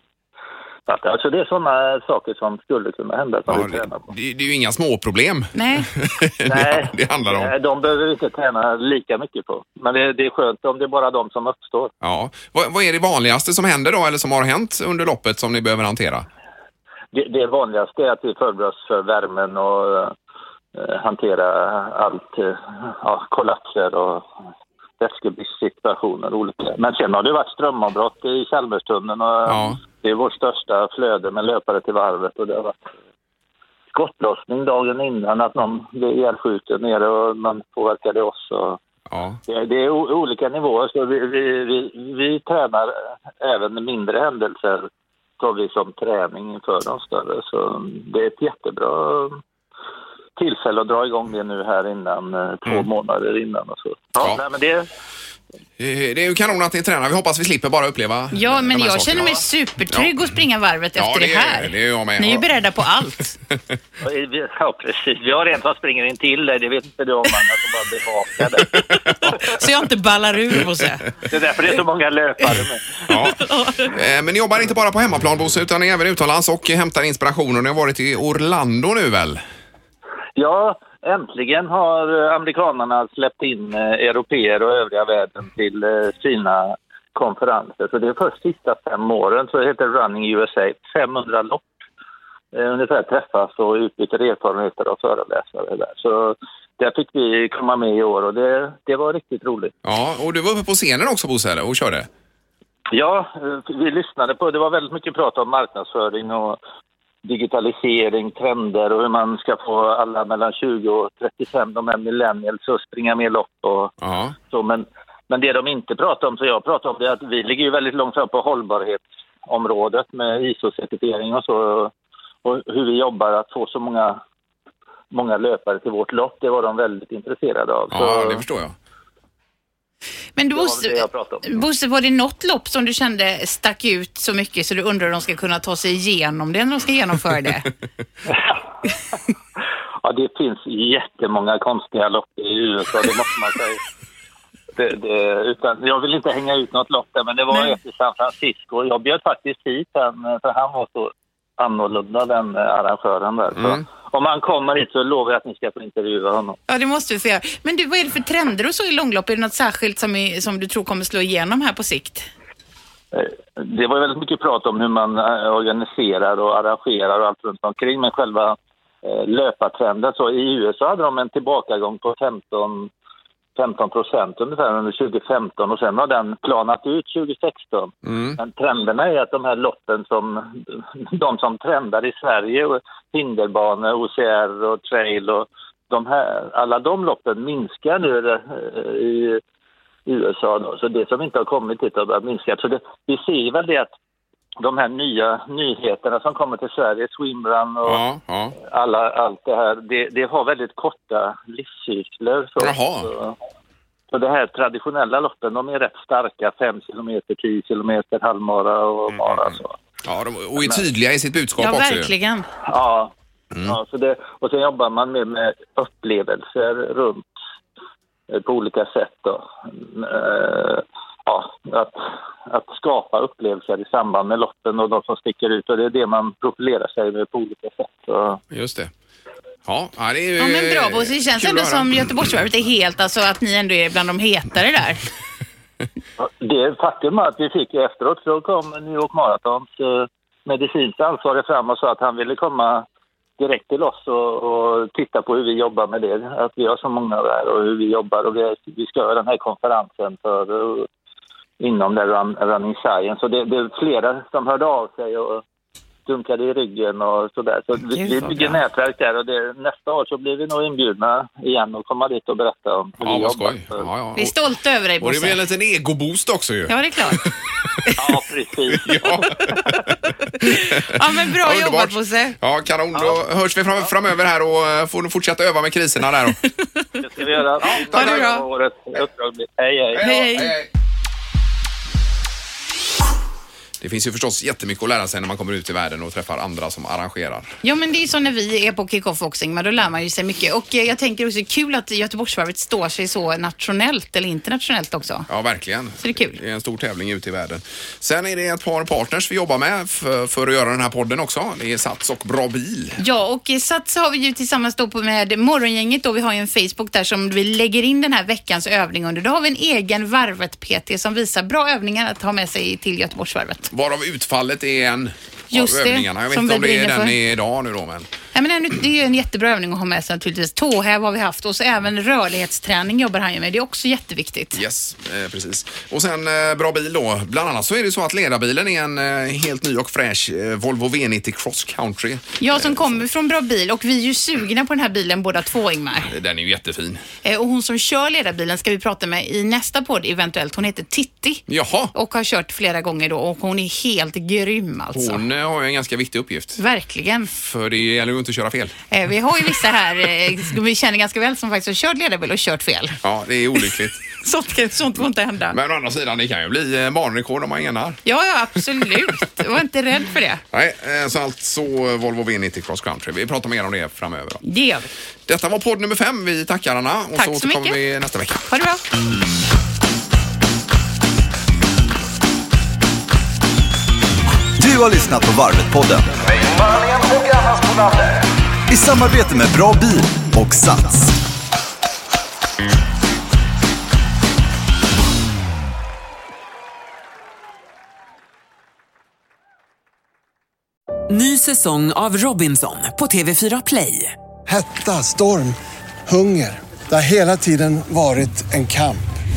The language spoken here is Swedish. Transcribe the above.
vatten. Alltså det är sådana saker som skulle kunna hända som Ja, vi tränar på. det, det är ju inga småproblem Nej, det, det handlar om. nej, de behöver vi inte träna lika mycket på. Men det, det är skönt om det är bara de som uppstår. Ja. Vad, vad är det vanligaste som händer då, eller som har hänt under loppet som ni behöver hantera? Det, det vanligaste är att vi förbereder oss för värmen och eh, hantera allt, eh, ja, kollapser och vätskebristsituationer och olika. Men sen har det varit strömavbrott i Chalmerstunneln och Ja. det är vårt största flöde med löpare till varvet och det har varit skottlossning dagen innan att någon blev ihjälskjuten nere och man påverkade oss. Och Ja. det, det är o- olika nivåer så vi, vi, vi, vi tränar även mindre händelser tar vi som träning inför de större. Så det är ett jättebra tillfälle att dra igång det nu här innan, eh, två månader innan och så. Ja, Ja. Nej, men det, Eh, Det är ju kanon att ni tränar. Vi hoppas vi slipper bara uppleva eh, ja de men här jag sakerna. känner mig supertrygg att springa varvet Ja, efter det det, är- här. det är jag med. Ni är ju Ja. beredda på allt. vi- ja, precis. Vi har en som springer in till dig, det vet inte du om annat som bara bevakar dig. Så jag inte ballar ur, Bosse. Det är därför det är så många löpare med. Ja. Eh, Men ni jobbar inte bara på hemmaplan Bosse, utan ni är även utomlands och hämtar inspiration. Och ni har varit i Orlando nu väl? Ja, äntligen har eh, amerikanarna släppt in eh, europeer och övriga världen till eh, sina konferenser. Så det är först sista fem åren, så det heter Running USA, 500 lopp eh, ungefär träffas och utbyter erfarenheter av föreläsare där. Så där fick vi komma med i år och det, det var riktigt roligt. Ja, och du var uppe på scenen också Bosse eller? och körde? Ja, eh, vi lyssnade på, det var väldigt mycket prat om marknadsföring och digitalisering, trender och hur man ska få alla mellan 20 och 35, de här millennials, att springa med lopp och Ja. så. Men, men det de inte pratar om, så jag pratar om, det är att vi ligger ju väldigt långt fram på hållbarhetsområdet med ISO-certifiering och så. Och hur vi jobbar att få så många, många löpare till vårt lopp, det var de väldigt intresserade av. Ja, så, det förstår jag. Men du, var väl det Bosse, jag pratade om. Bosse, var det något lopp som du kände stack ut så mycket så du undrar hur de ska kunna ta sig igenom det när de ska genomföra det? Ja, det finns jättemånga konstiga lopp i USA, det måste man säga. Det, det, utan, jag vill inte hänga ut något lopp där, men det var Nej. ett i San Francisco. Jag bjöd faktiskt hit den, eh, för han var så annorlunda, den eh, arrangören där. Så, om han kommer hit så lovar jag att ni ska få intervjua honom. Ja, det måste vi få göra. Men du, vad är det för trender och så i långlopp? Är det något särskilt som, är, som du tror kommer slå igenom här på sikt? Eh, Det var ju väldigt mycket prat om hur man eh, organiserar och arrangerar och allt runt omkring, men själva eh, löpartrenden så i USA hade de en tillbakagång på 15 15 procent ungefär under 2015 och sen har den planat ut 2016. Men trenderna är att de här loppen som de som trendar i Sverige, och hinderbanor, OCR och trail och de här, alla de loppen minskar nu eh, i USA. Då. Så det som inte har kommit dit har börjat minska. Så det, vi ser väl det att de här nya nyheterna som kommer till Sverige, swimrun och Ja, ja. alla, allt det här, det, det har väldigt korta livscykler. Så, Jaha. Så, så det här traditionella loppen, de är rätt starka, 5 kilometer, 10 kilometer, halvmara och mara. Så. ja de, och är tydliga i sitt budskap Ja, också. ju. verkligen. Ja, ja så det, och sen jobbar man med, med upplevelser runt eh, på olika sätt. Då. Mm, eh, Ja, att, att skapa upplevelser i samband med loppen och de som sticker ut och det är det man profilerar sig med på olika sätt. Så. Just det. Ja, ja, det är ju... Ja, men bra Bosse. Det känns kul ändå att höra. som Göteborgsvarvet är helt, alltså att ni ändå är bland de hetare där. Det är faktum att vi fick ju efteråt så kom New York Marathons eh, medicinskt ansvarig fram och sa att han ville komma direkt till oss och, och titta på hur vi jobbar med det. Att vi har så många där och hur vi jobbar och vi, vi ska göra den här konferensen för, eh, inom det run, Running Science. Så det, det är flera som hörde av sig och dunkade i ryggen och sådär. Så vi, Gud, vi vad bygger bra. nätverk där och det, nästa år så blir vi nog inbjudna igen och komma dit och berätta om hur Ja, vi vad jobbar. skoj. Ja, ja. Vi är stolta över dig Och det blir en Bosse. liten egoboost också ju. Ja, det är klart. Ja, precis. Ja. Ja, men bra Underbart. jobbat Bosse. Ja, kanon. Då hörs vi fram, framöver här och eh, får fortsätta öva med kriserna där. då. Det ska vi göra. Ja, tack. Ha det bra. Årets uppdrag blir- Hej, hej. Ja, hej. Det finns ju förstås jättemycket att lära sig när man kommer ut i världen och träffar andra som arrangerar. Ja, men det är så när vi är på kick-off boxing, men då lär man ju sig mycket. Och eh, jag tänker också, kul att Göteborgsvarvet står sig så nationellt eller internationellt också. Ja, verkligen. Så det är kul. Det är en stor tävling ute i världen. Sen är det ett par partners vi jobbar med för, för att göra den här podden också. Det är Sats och Bra Bil. Ja, och eh, i Sats har vi ju tillsammans då på med Morgongänget då. Vi har ju en Facebook där som vi lägger in den här veckans övning under. Då har vi en egen Varvet-PT som visar bra övningar att ha med sig till Göteborgsvarvet. Varav utfallet är en Just av det, övningarna. Jag vet som inte vi om det är brinner den för. är idag nu då, men Ja, men en- det är ju en jättebra övning att ha med sig naturligtvis. Tåhäv har vi haft och så även rörlighetsträning jobbar han ju med. Det är också jätteviktigt. yes, eh, precis. Och sen eh, Bra Bil då. Bland annat så är det så att ledarbilen är en eh, helt ny och fräsch eh, Volvo V90 Cross Country. Jag som kommer från Bra bil och vi är ju sugna på den här bilen båda två Ingmar. Den är ju jättefin. Eh, Och hon som kör ledarbilen ska vi prata med i nästa podd eventuellt. Hon heter Titti. Jaha, Och har kört flera gånger då och hon är helt grym alltså. hon eh, har ju en ganska viktig uppgift. Verkligen. För det gäller ju inte att köra fel. Eh, Vi har ju vissa här eh, som vi känner ganska väl som faktiskt har kört ledarbil och kört fel. Ja, det är olyckligt. Sånt, kan- sånt får inte hända. Men å andra sidan, det kan ju bli eh, banrekord om man enar. Ja, ja, absolut. Var inte rädd för det. Nej, eh, så alltså Volvo V90 Cross Country. Vi pratar mer om det framöver. Då. Det gör vi. Detta var podd nummer fem. Vi tackar Anna och Tack så så återkommer mycket. vi nästa vecka. Ha det bra. Du har lyssnat på Varvet-podden. I samarbete med Bra Bil och Sats. Ny säsong av Robinson på TV4 Play. Hetta, storm, hunger. Det har hela tiden varit en kamp.